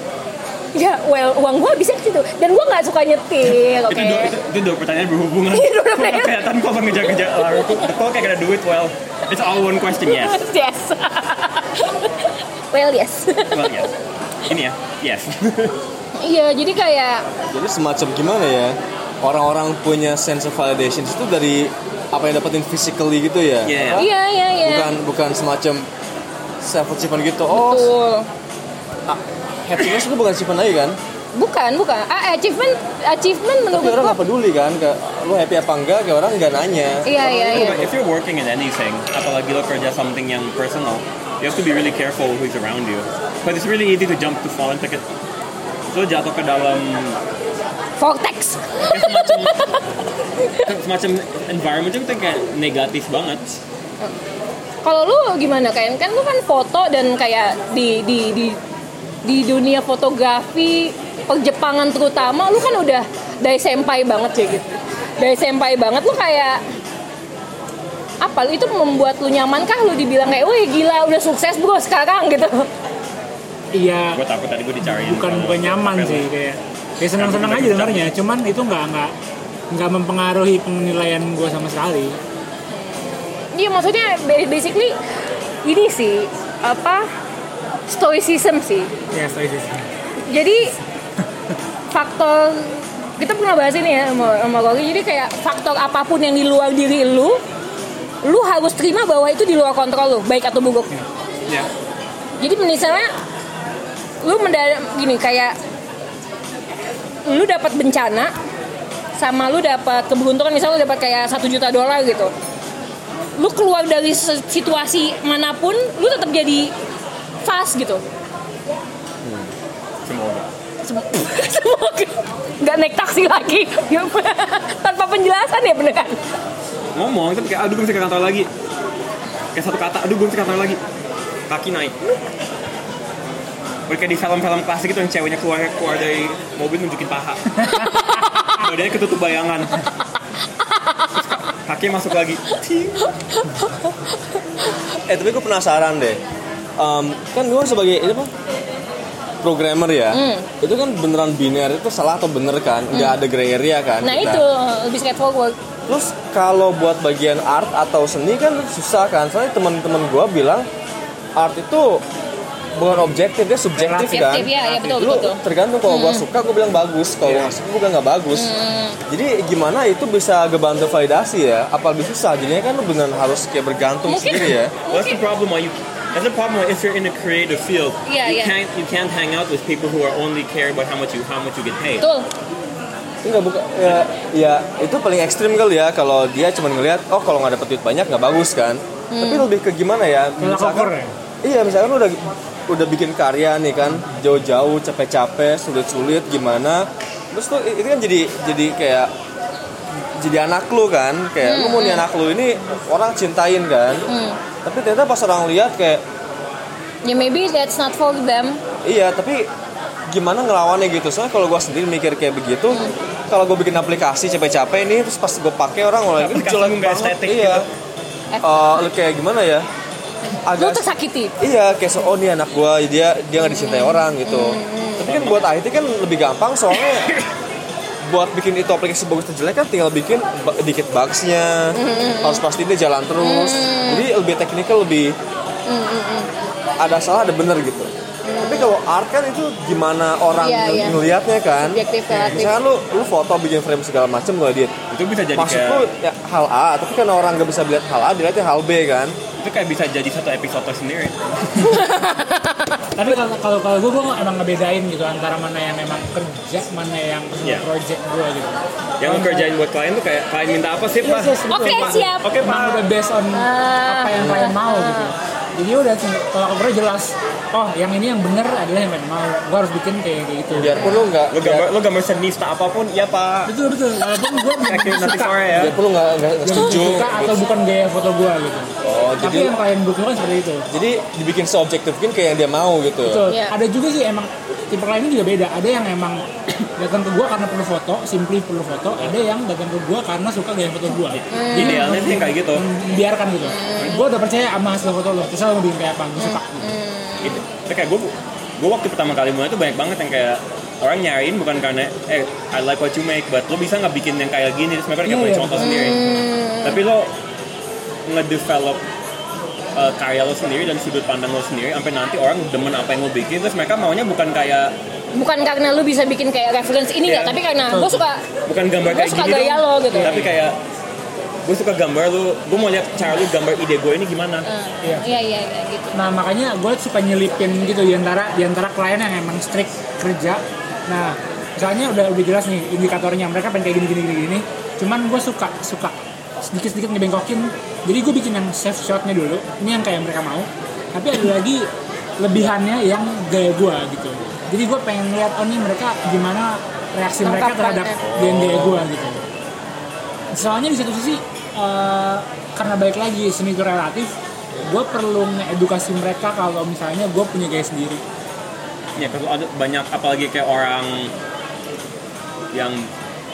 Ya, well, uang gua habisnya ke situ dan gua nggak suka nyetir, oke. itu dua itu, itu dua pertanyaan berhubungan Iya, dua kok nggak pertanyaan. kelihatan kok ngejar ngejar lalu kok kayak ada duit well it's all one question yes yes. well, yes. Well, yes. Ini ya, yes. iya jadi kayak Jadi semacam gimana ya? Orang-orang punya sense of validation itu dari apa yang dapetin physically gitu Iya, ya. iya. Apa? iya iya iya Bukan bukan semacam self achievement gitu. Oh, betul happiness itu bukan achievement lagi kan? bukan bukan ah achievement achievement Tapi menurut orang gua nggak peduli kan, kayak, lu happy apa enggak, kayak orang nggak nanya. iya iya iya But if you're working in anything, apalagi lo kerja something yang personal, you have to be really careful who's around you. Because it's really easy to jump to fall into it. Lo jatuh ke dalam vortex kayak semacam semacam environment itu kayak negatif banget. Kalau lu gimana kan? Kan lu kan foto dan kayak di di di di dunia fotografi perjepangan terutama lu kan udah dari senpai banget ya gitu. Dari senpai banget lu kayak apa lu itu membuat lu nyaman kah lu dibilang kayak wih gila udah sukses bro sekarang gitu iya Gue takut tadi gue dicariin. bukan kalau- bukan nyaman kalau- sih kayak ya senang senang aja dengarnya cuman itu nggak nggak nggak mempengaruhi penilaian gue sama sekali iya maksudnya ba- basically ini sih apa stoicism sih ya Iya, so itu sih jadi faktor kita pernah bahas ini ya sama, sama Rory. jadi kayak faktor apapun yang di luar diri lu lu harus terima bahwa itu di luar kontrol lu baik atau buruk ya jadi misalnya lu mendadak gini kayak lu dapat bencana sama lu dapat keberuntungan misalnya lu dapat kayak satu juta dolar gitu lu keluar dari se- situasi manapun lu tetap jadi fast gitu Semoga. Sem- Semoga nggak naik taksi lagi tanpa penjelasan ya beneran. Ngomong tapi kayak aduh gue mesti ke kantor lagi. Kayak satu kata, aduh gue mesti ke kantor lagi. Kaki naik. Mereka di film-film klasik itu yang ceweknya keluar keluar dari mobil nunjukin paha. Badannya ketutup bayangan. Terus ka- Kaki masuk lagi. Eh tapi gue penasaran deh. Em, kan gue sebagai itu apa? Programmer ya. Hmm. Itu kan beneran biner itu salah atau bener kan? Nggak ada gray area kan? Nah kita. itu lebih straightforward. Terus kalau buat bagian art atau seni kan susah kan? Soalnya teman-teman gue bilang art itu bukan objektif dia Relatif, subjektif kan? iya, iya, betul, betul, Hmm. Lu Iya. betul. tergantung kalau gue suka gue bilang bagus, kalau gue suka gue bilang nggak bagus. Hmm. Jadi gimana itu bisa ngebantu validasi ya? Apa lebih susah? Jadinya kan lu beneran harus kayak bergantung Mungkin sendiri ya? That's mungkin the problem why you That's the problem if you're in a creative field. Yeah, you yeah. can't you can't hang out with people who are only care about how much you how much you get paid. betul. Enggak buka ya, ya itu paling ekstrim kali ya kalau dia cuma ngelihat oh kalau nggak dapet duit banyak nggak bagus kan. Tapi Hmm. lebih ke gimana ya? Tolak ukur ya? Iya, misalkan lu udah udah bikin karya nih kan, jauh-jauh capek-capek, sulit-sulit gimana. Terus tuh itu kan jadi jadi kayak jadi anak lu kan, kayak lu mau nih anak lu ini orang cintain kan. Mm. Tapi ternyata pas orang lihat kayak Ya maybe that's not for them. Iya, tapi gimana ngelawannya gitu? Soalnya kalau gue sendiri mikir kayak begitu, Mm. kalau gue bikin aplikasi capek-capek ini, terus pas gue pakai orang mulai "Ini Aplikasi jelek nggak banget." estetik gitu. Iya. Eh. Eh, lu kayak gimana ya? Lu Agak tersakiti. Iya, kayak so, oh nih anak gue, dia dia nggak dicintai orang gitu. Tapi kan buat IT kan lebih gampang soalnya buat bikin itu aplikasi bagus atau jelek kan tinggal bikin ba- dikit bugsnya harus pastiin dia jalan terus Hmm. jadi lebih teknikal lebih ada salah ada bener gitu tapi kalau art kan itu gimana orang Iya, iya. ngelihatnya kan Subjektif, relatif. misalnya lu lu foto bikin frame segala macam lu edit Itu bisa jadi maksud kayak lu ya, hal A tapi kan orang nggak bisa lihat hal A dilihatnya hal B kan itu kayak bisa jadi satu episode sendiri. tapi kalau kalau kalau gue gue emang ngebedain gitu antara mana yang emang kerja mana yang Iya. project gue gitu Yang lu kerjain buat klien tuh kayak klien minta apa sih Iya, pak? yes, betul, Oke, Pak. siap. Oke emang pak. udah based on Ah. apa yang kalian mau gitu jadi udah kalau ukurnya jelas oh yang ini yang bener adalah yang kalian mau gue harus bikin kayak kayak gitu biarpun lu nggak Lo biar- Iya. gambar lo gambar seni seta apapun, iya pak. betul betul walaupun gue Oke nanti sore ya. Hmm. biarpun lu nggak nggak nggak yang setuju suka atau bukan gaya foto gue gitu oh tapi jadi yang kalian butuhkan seperti itu jadi dibikin seobjektif mungkin kayak yang dia mau gitu Betul. Iya. Ada juga sih emang tipe kliennya juga beda. Ada yang emang datang ke gua karena perlu foto, simply perlu foto. Ada yang datang ke gua karena suka gaya foto gua. Hmm. Jadi Idealnya sih kayak gitu. biarkan gitu. Gua udah percaya sama hasil foto lo. Terus lo mau bikin kayak apa? Gua suka. Gitu. gitu. Tapi kayak gue gue waktu pertama kali mulai tuh banyak banget yang kayak orang nyariin bukan karena eh I like what you make but lo bisa nggak bikin yang kayak gini terus mereka kayak Iya, punya iya. contoh sendiri tapi lo ngedevelop uh, karya lo sendiri dan sudut pandang lo sendiri sampai nanti orang demen apa yang lo bikin terus mereka maunya bukan kayak bukan karena lu bisa bikin kayak reference ini Iya. nggak tapi karena gue suka bukan gambar Gua kayak suka gini gaya dong, lo gitu. tapi kayak gue suka gambar lu gue mau lihat cara lu gambar ide gue ini gimana Iya. eh, iya iya iya gitu Nah makanya gue suka nyelipin gitu diantara diantara klien yang emang strict kerja. Nah misalnya udah udah jelas nih indikatornya mereka pengen kayak gini gini gini, gini. Cuman gue suka suka sedikit sedikit ngebengkokin. Jadi gue bikin yang safe shotnya dulu. Ini yang kayak mereka mau. Tapi ada lagi lebihannya yang gaya gue gitu. Jadi gue pengen lihat oh nih mereka gimana reaksi mereka Tangkapannya. terhadap yang gaya gue gitu. Soalnya di satu sisi eh, karena balik lagi seni itu relatif, gue perlu edukasi mereka kalau misalnya gue punya gaya sendiri. ya kalau ada banyak apalagi kayak orang yang